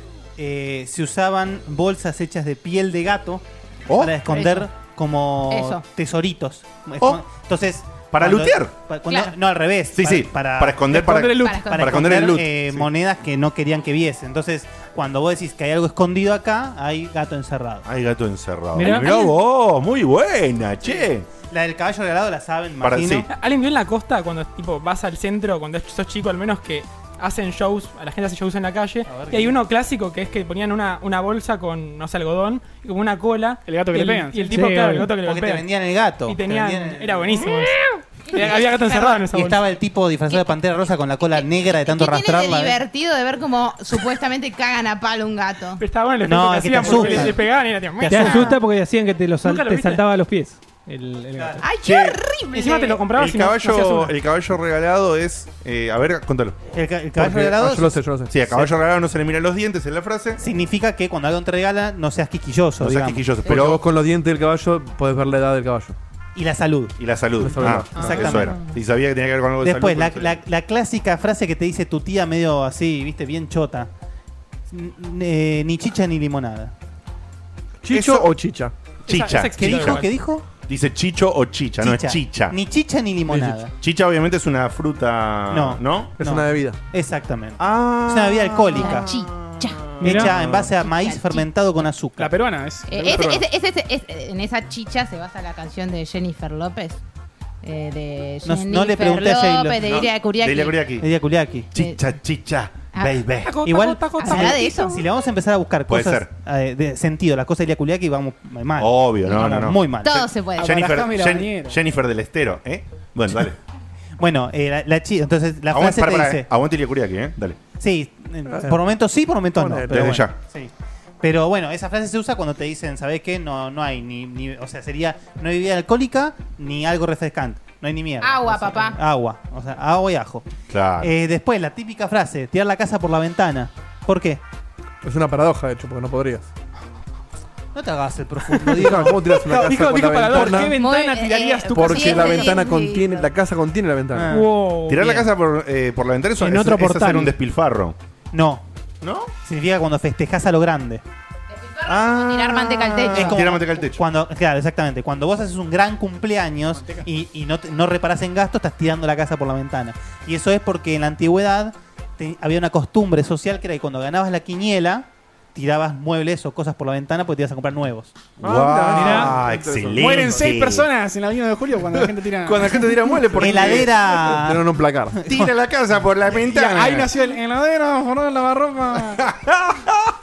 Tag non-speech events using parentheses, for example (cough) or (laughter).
eh, se usaban bolsas hechas de piel de gato Oh. para esconder Eso. como Eso. tesoritos. Oh. Entonces. Para cuando- lootear. pa- cuando- Claro. No, al revés. Sí, para- sí, para, esconder, para, Esconder el loot. Para esconder. para, Para esconder esconder, el loot, eh, sí. monedas que no querían que viese. Entonces, cuando vos decís que hay algo escondido acá, hay gato encerrado. Hay gato encerrado. Mirá, Mirá. vos, muy buena, che. La del caballo regalado la saben, Para- imagino. sí. ¿Alguien vio en la costa cuando tipo vas al centro, cuando sos chico al menos, que hacen shows, a la gente hace shows en la calle? A ver, Y hay uno clásico que es que ponían una, una bolsa con, no sé, algodón, y como una cola. El gato que y le pegan. Y el tipo, Sí, claro, el obvio. gato que le Porque te golpean. vendían el gato. Y te tenían. vendían el- Era buenísimo. eso. Era- Había gato encerrado en esa Y bolsa. estaba el tipo disfrazado de pantera rosa con la cola negra de tanto ¿Qué tiene de arrastrarla. ¿eh? divertido de ver cómo supuestamente cagan a palo un gato? Pero estaba bueno el No, efecto es que que te hacían porque le, asusta. le pegaban y era tipo. Te "Mira". asusta porque decían que te, lo sal- Nunca lo te viste. saltaba a los pies Ah, el, el gato. Claro. ¡Ay, qué Che, horrible! Encima te lo comprabas el, y no- no hacías caballo, uno. el caballo regalado es. eh, a ver, contalo. El, ca- el caballo Porque- ah, regalado yo lo sé, yo lo sé. Sí, a caballo regalado no se le miran los dientes en la frase. significa que cuando algo te regala no seas quisquilloso. No seas digamos. quisquilloso, Pero Pero vos con los dientes del caballo podés ver la edad del caballo. Y la salud. Y la salud. La salud. Ah, Eso Ah, exactamente. era. Si sabía que tenía que ver con algo de Después, salud. la, pero la- la clásica frase que te dice tu tía medio así, viste, bien chota. N- eh, ni chicha ni limonada. ¿Chicho Eso- o chicha? Chicha. Esa- ¿Qué esa ¿Qué explícita, dijo? igual. ¿Qué dijo? Dice chicho o chicha, no es chicha. Ni chicha ni limonada. Chicha obviamente es una fruta. No. ¿No? Es No. una bebida. Exactamente. Ah. Es una bebida alcohólica. La chicha. Mirá. Hecha en base a maíz chicha. fermentado con La azúcar. peruana es. Eh, la ese- peruana. ese- ese- ese- ese- en esa chicha se basa la canción de Jennifer López. eh, de No- Jennifer no le pregunté a J-Lo. López, de No, Iria Kuriaki. Delia Kuriaki. Lidia Kuliaki. Chicha, chicha, Ah. baby. Igual, ¿Hablará de eso? si le vamos a empezar a buscar Puede cosas eh, de sentido, las cosas de Ilia Kuliaki, vamos mal. Ah, Obvio, no, Vamos no, no. Muy mal. Todo se puede. Jennifer, Abarajame la Jen- bañera. Jennifer del Estero, ¿eh? Bueno, dale. Bueno, eh, la, la chi- entonces la Aguante, frase para, te para, dice. eh. Aguante Ilia Kuriaki, ¿eh? Dale. Sí, eh, por momentos sí, por momentos no. Bueno, pero desde bueno, sí. Pero bueno, esa frase se usa cuando te dicen, ¿sabes qué? No, no hay ni, ni- O sea, sería no hay bebida alcohólica ni algo refrescante. No hay ni mierda. Agua, O sea, papá. Agua. O sea, agua y ajo. Claro. Eh, después, la típica frase, tirar la casa por la ventana. ¿Por qué? Es una paradoja, de hecho, porque no podrías. No te hagas el profundo, (laughs) Diego. Claro, ¿Cómo tiras (laughs) una casa Dijo, con dijo la Parador, ¿qué ventana? ventana Muy- tirarías eh, tú? por- Porque la Sí, ventana sí, contiene, sí. la casa contiene la ventana. Ah. Wow. Tirar la bien. casa por, eh, por la ventana es, En es- otro es hacer portal. un despilfarro. No. ¿No? Significa cuando festejas a lo grande. Ah. Tirar manteca al techo. Es como- Tirar manteca al techo. Cuando, claro, exactamente. Cuando vos haces un gran cumpleaños y, y no, te- no reparás en gasto, estás tirando la casa por la ventana. Y eso es porque en la antigüedad te- había una costumbre social que era que cuando ganabas la quiniela, tirabas muebles o cosas por la ventana porque te ibas a comprar nuevos. Ah, mirá. excelente. Ah, Mueren seis personas en la avenida de julio cuando la (laughs) gente tira. Cuando la gente tira muele, (laughs) porque. Heladera. Pero no un placar. Tira la casa por la ventana. Tira, ahí nació el heladero, forró el lavarropa.